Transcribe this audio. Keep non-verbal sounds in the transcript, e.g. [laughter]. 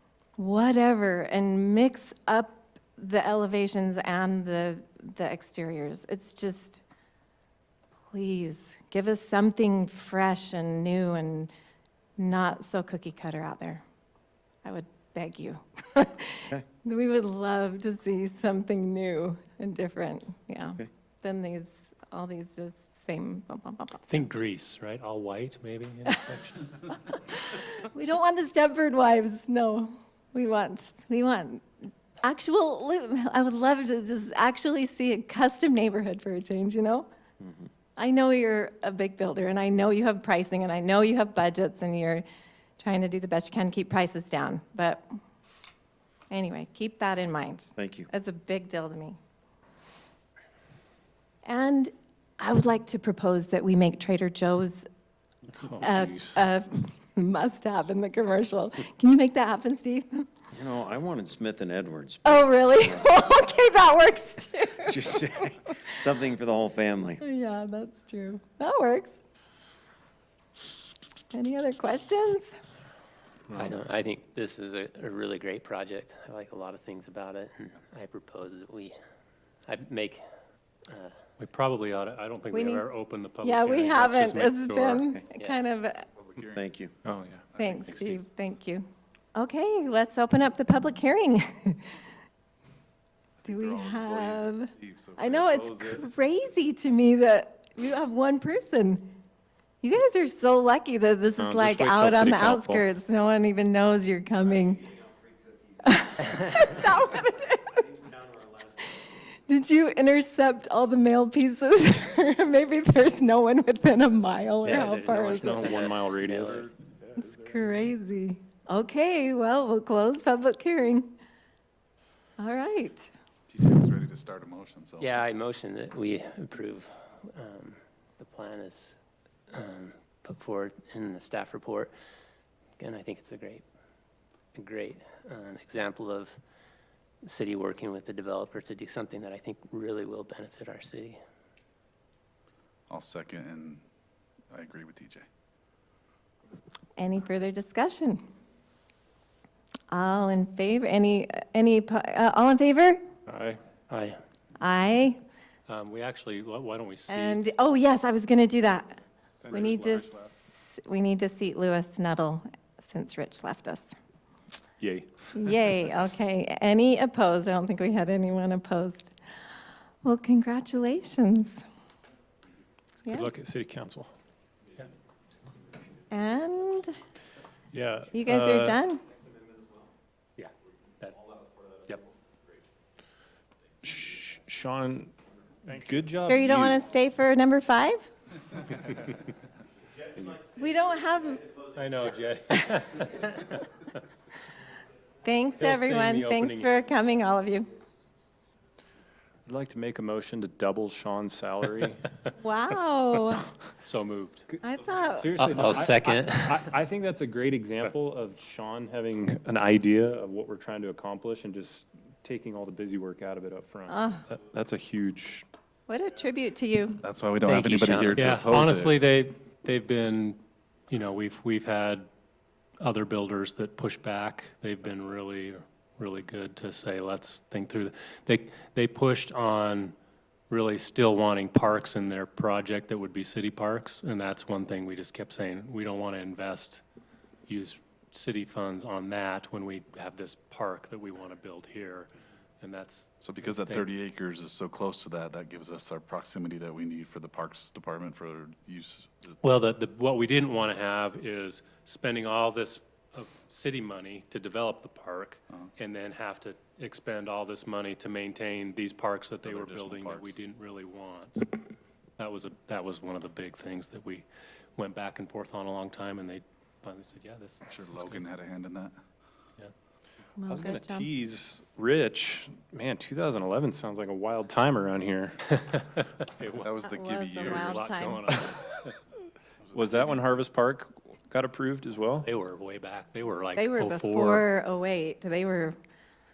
whatever, and mix up the elevations and the, the exteriors. It's just, please, give us something fresh and new and not so cookie cutter out there. I would beg you. [laughs] We would love to see something new and different, yeah, Okay. than these, all these just same bum, bum, bum, bum. Think Greece, right? All white, maybe, [laughs] in a section. We don't want the Stepford wives, no. We want, we want actual, li- I would love to just actually see a custom neighborhood for a change, you know? I know you're a big builder, and I know you have pricing, and I know you have budgets, and you're trying to do the best you can to keep prices down, but anyway, keep that in mind. Thank you. That's a big deal to me. And I would like to propose that we make Trader Joe's Oh, a, a must-have in the commercial. Can you make that happen, Steve? You know, I wanted Smith and Edwards, Oh, really? [laughs] [laughs] okay, that works too. [laughs] just say, something for the whole family. Yeah, that's true. That works. Any other questions? I don't, I think this is a, a really great project. I like a lot of things about it, and I propose that we, I make, We probably ought to, I don't think We we've need- ever opened the public Yeah, hearing. we Oh, Let's haven't. just make It's sure. been Yeah. kind of, Thank you. Oh, yeah. thanks, Steve, thank you. Okay, let's open up the public hearing. [laughs] Do we have? I know, it's crazy to me that you have one person. You guys are so lucky that this No, is just like wait till out on city the council. outskirts. No one even knows you're coming. [laughs] Is that what it is? Did you intercept all the mail pieces? [laughs] Maybe there's no one within a mile or Yeah, how there's no far one- is No it? It's, uh, one mile radius. It's crazy. Okay, well, we'll close public hearing. All right. TJ was ready to start a motion, so. yeah, I motion that we approve, um, the plan is, um, put forward in the staff report. And I think it's a great, a great, um, example of the city working with the developer to do something that I think really will benefit our city. I'll second, and I agree with TJ. Any further discussion? All in favor, any, any, po- uh, all in favor? Aye. I, Aye. Um, we actually, why why don't we see? And, oh, yes, I was going to do that. We Senator's need to, Lodge left. s- we need to seat Lewis Nuttall since Rich left us. Yay. Yay, okay. Any opposed? I don't think we had anyone opposed. Well, congratulations. Good Yes. luck at city council. And Yeah. you guys are uh, done? Yeah. that- Yep. Sh- Sean, good job. Sure you don't want to stay for number five? We don't have, I know, Jay. Thanks, He'll sing everyone. the Thanks opening. for coming, all of you. I'd like to make a motion to double Sean's [laughs] salary. Wow. So moved. [laughs] I thought, Seriously, though, I'll I- I- second. I, I think that's a great example of Sean having an idea of what we're trying to accomplish and just taking all the busy work out of it up front. Ah. That- That's a huge, what a tribute to you. That's why we don't Thank have you, anybody Sean. here to Yeah, oppose it. honestly, they, they've been, you know, we've, we've had other builders that push back. They've been really, really good to say, let's think through. th-" They, they pushed on really still wanting parks in their project that would be city parks. And that's one thing we just kept saying, we don't want to invest, use city funds on that when we have this park that we want to build here. And that's, So because that thirty acres is so close to that, that gives us our proximity that we need for the Parks Department for use. Well, the, the, what we didn't want to have is spending all this of city money to develop the park Uh-huh. and then have to expend all this money to maintain these parks that they were additional building that we parks. didn't really want. That was a, that was one of the big things that we went back and forth on a long time and they finally said, yeah, this. Sure Logan had a hand in that. I was going good to job. tease Rich, man, 2011 sounds like a wild time around here. That was the That Gibby was a years. wild A lot Time. going on. Was that when Harvest Park got approved as well? They were way back. They were like oh They were before before 08. They were,